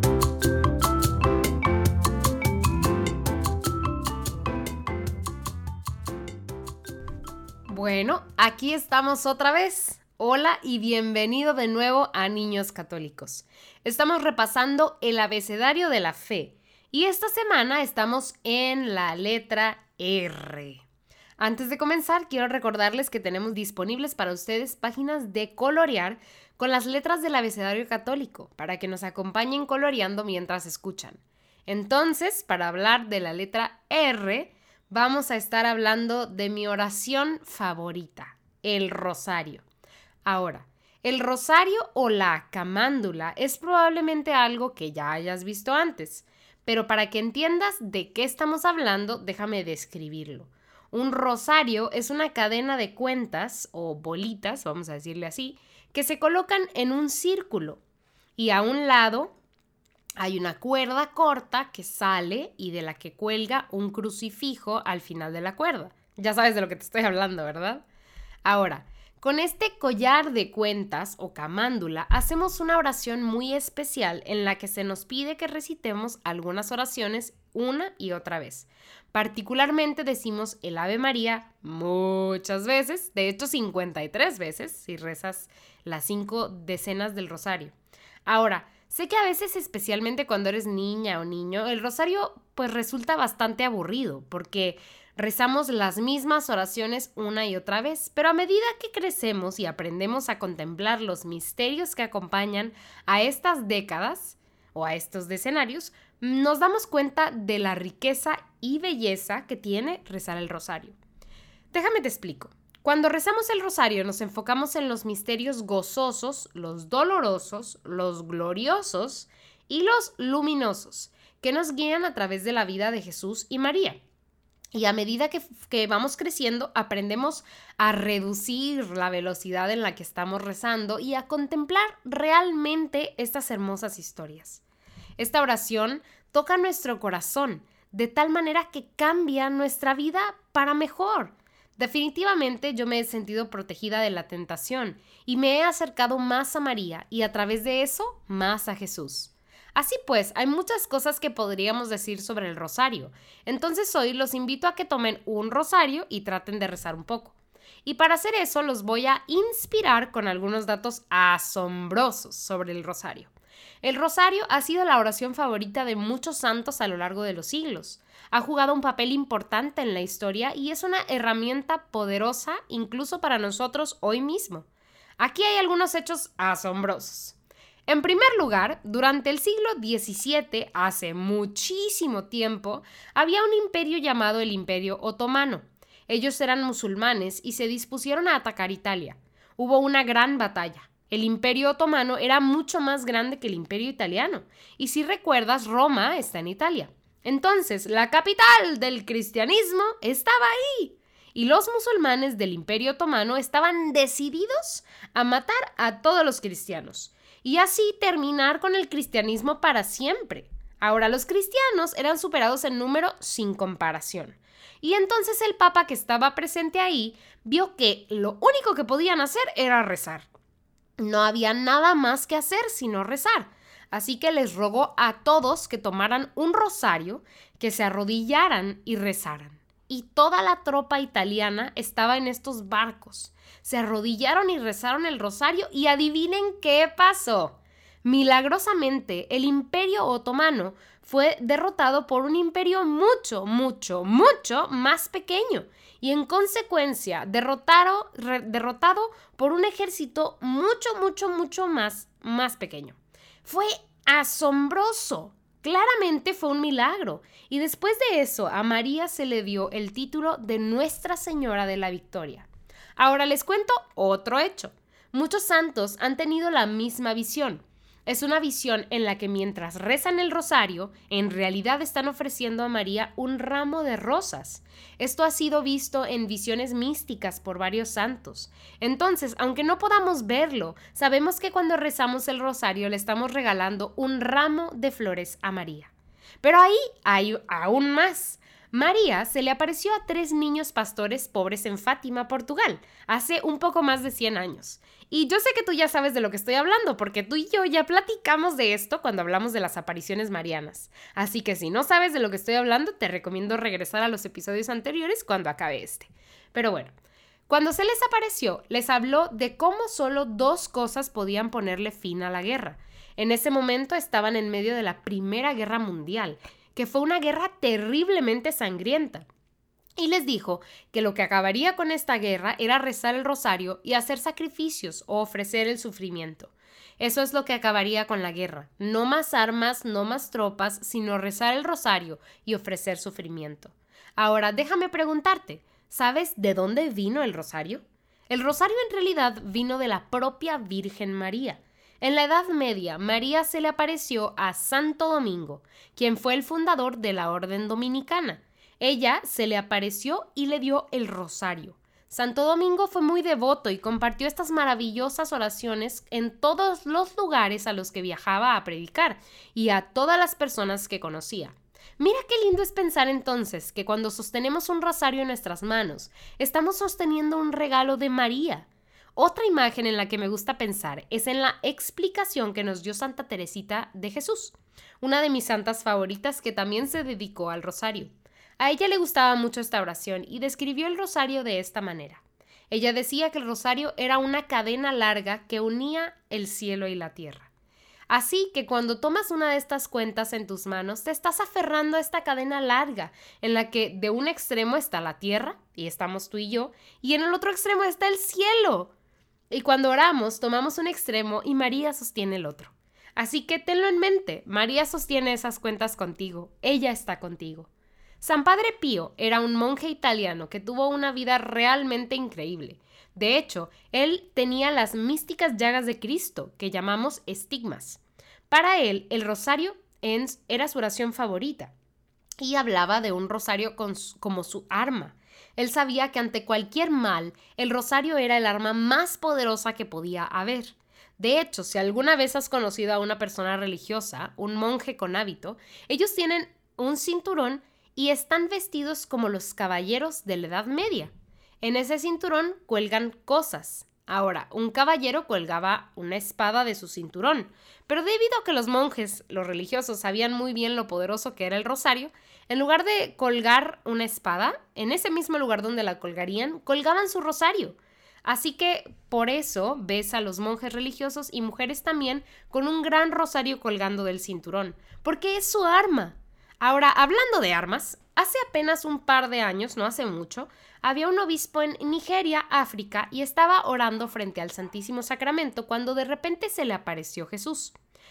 Bueno, aquí estamos otra vez. Hola y bienvenido de nuevo a Niños Católicos. Estamos repasando el abecedario de la fe y esta semana estamos en la letra R. Antes de comenzar, quiero recordarles que tenemos disponibles para ustedes páginas de colorear con las letras del abecedario católico para que nos acompañen coloreando mientras escuchan. Entonces, para hablar de la letra R, vamos a estar hablando de mi oración favorita, el rosario. Ahora, el rosario o la camándula es probablemente algo que ya hayas visto antes, pero para que entiendas de qué estamos hablando, déjame describirlo. Un rosario es una cadena de cuentas o bolitas, vamos a decirle así, que se colocan en un círculo y a un lado hay una cuerda corta que sale y de la que cuelga un crucifijo al final de la cuerda. Ya sabes de lo que te estoy hablando, ¿verdad? Ahora, con este collar de cuentas o camándula hacemos una oración muy especial en la que se nos pide que recitemos algunas oraciones una y otra vez. Particularmente decimos el Ave María muchas veces, de hecho 53 veces si rezas las cinco decenas del rosario. Ahora, sé que a veces, especialmente cuando eres niña o niño, el rosario pues resulta bastante aburrido porque Rezamos las mismas oraciones una y otra vez, pero a medida que crecemos y aprendemos a contemplar los misterios que acompañan a estas décadas o a estos decenarios, nos damos cuenta de la riqueza y belleza que tiene rezar el rosario. Déjame te explico. Cuando rezamos el rosario nos enfocamos en los misterios gozosos, los dolorosos, los gloriosos y los luminosos, que nos guían a través de la vida de Jesús y María. Y a medida que, vamos creciendo, aprendemos a reducir la velocidad en la que estamos rezando y a contemplar realmente estas hermosas historias. Esta oración toca nuestro corazón de tal manera que cambia nuestra vida para mejor. Definitivamente yo me he sentido protegida de la tentación y me he acercado más a María y a través de eso más a Jesús. Así pues, hay muchas cosas que podríamos decir sobre el rosario. Entonces hoy los invito a que tomen un rosario y traten de rezar un poco. Y para hacer eso los voy a inspirar con algunos datos asombrosos sobre el rosario. El rosario ha sido la oración favorita de muchos santos a lo largo de los siglos. Ha jugado un papel importante en la historia y es una herramienta poderosa incluso para nosotros hoy mismo. Aquí hay algunos hechos asombrosos. En primer lugar, durante el siglo XVII, hace muchísimo tiempo, había un imperio llamado el Imperio Otomano. Ellos eran musulmanes y se dispusieron a atacar Italia. Hubo una gran batalla. El imperio otomano era mucho más grande que el imperio italiano. Y si recuerdas, Roma está en Italia. Entonces, la capital del cristianismo estaba ahí. Y los musulmanes del imperio otomano estaban decididos a matar a todos los cristianos y así terminar con el cristianismo para siempre. Ahora los cristianos eran superados en número sin comparación. Y entonces el Papa que estaba presente ahí vio que lo único que podían hacer era rezar. No había nada más que hacer sino rezar. Así que les rogó a todos que tomaran un rosario, que se arrodillaran y rezaran y toda la tropa italiana estaba en estos barcos. Se arrodillaron y rezaron el rosario y adivinen qué pasó. Milagrosamente, el imperio otomano fue derrotado por un imperio mucho, mucho, mucho más pequeño y en consecuencia derrotado, por un ejército mucho, mucho, mucho más, más pequeño. Fue asombroso. Claramente fue un milagro. Y después de eso, a María se le dio el título de Nuestra Señora de la Victoria. Ahora les cuento otro hecho. Muchos santos han tenido la misma visión. Es una visión en la que mientras rezan el rosario, en realidad están ofreciendo a María un ramo de rosas. Esto ha sido visto en visiones místicas por varios santos. Entonces, aunque no podamos verlo, sabemos que cuando rezamos el rosario le estamos regalando un ramo de flores a María. Pero ahí hay aún más. María se le apareció a tres niños pastores pobres en Fátima, Portugal, hace un poco más de 100 años. Y yo sé que tú ya sabes de lo que estoy hablando, porque tú y yo ya platicamos de esto cuando hablamos de las apariciones marianas. Así que si no sabes de lo que estoy hablando, te recomiendo regresar a los episodios anteriores cuando acabe este. Pero bueno, cuando se les apareció, les habló de cómo solo dos cosas podían ponerle fin a la guerra. En ese momento estaban en medio de la Primera Guerra Mundial que fue una guerra terriblemente sangrienta. Y les dijo que lo que acabaría con esta guerra era rezar el rosario y hacer sacrificios o ofrecer el sufrimiento. Eso es lo que acabaría con la guerra. No más armas, no más tropas, sino rezar el rosario y ofrecer sufrimiento. Ahora, déjame preguntarte, ¿sabes de dónde vino el rosario? El rosario en realidad vino de la propia Virgen María. En la Edad Media, María se le apareció a Santo Domingo, quien fue el fundador de la Orden Dominicana. Ella se le apareció y le dio el rosario. Santo Domingo fue muy devoto y compartió estas maravillosas oraciones en todos los lugares a los que viajaba a predicar y a todas las personas que conocía. Mira qué lindo es pensar entonces que cuando sostenemos un rosario en nuestras manos, estamos sosteniendo un regalo de María. Otra imagen en la que me gusta pensar es en la explicación que nos dio Santa Teresita de Jesús, una de mis santas favoritas que también se dedicó al rosario. A ella le gustaba mucho esta oración y describió el rosario de esta manera. Ella decía que el rosario era una cadena larga que unía el cielo y la tierra. Así que cuando tomas una de estas cuentas en tus manos, te estás aferrando a esta cadena larga, en la que de un extremo está la tierra, y estamos tú y yo, y en el otro extremo está el cielo. Y cuando oramos, tomamos un extremo y María sostiene el otro. Así que tenlo en mente, María sostiene esas cuentas contigo, ella está contigo. San Padre Pío era un monje italiano que tuvo una vida realmente increíble. De hecho, él tenía las místicas llagas de Cristo, que llamamos estigmas. Para él, el rosario era su oración favorita y hablaba de un rosario como su arma. Él sabía que ante cualquier mal, el rosario era el arma más poderosa que podía haber. De hecho, si alguna vez has conocido a una persona religiosa, un monje con hábito, ellos tienen un cinturón y están vestidos como los caballeros de la Edad Media. En ese cinturón cuelgan cosas. Ahora, un caballero colgaba una espada de su cinturón, pero debido a que los monjes, los religiosos, sabían muy bien lo poderoso que era el rosario, en lugar de colgar una espada, en ese mismo lugar donde la colgarían, colgaban su rosario. Así que por eso ves a los monjes religiosos y mujeres también con un gran rosario colgando del cinturón, porque es su arma. Ahora, hablando de armas, hace apenas un par de años, no hace mucho, había un obispo en Nigeria, África, y estaba orando frente al Santísimo Sacramento cuando de repente se le apareció Jesús.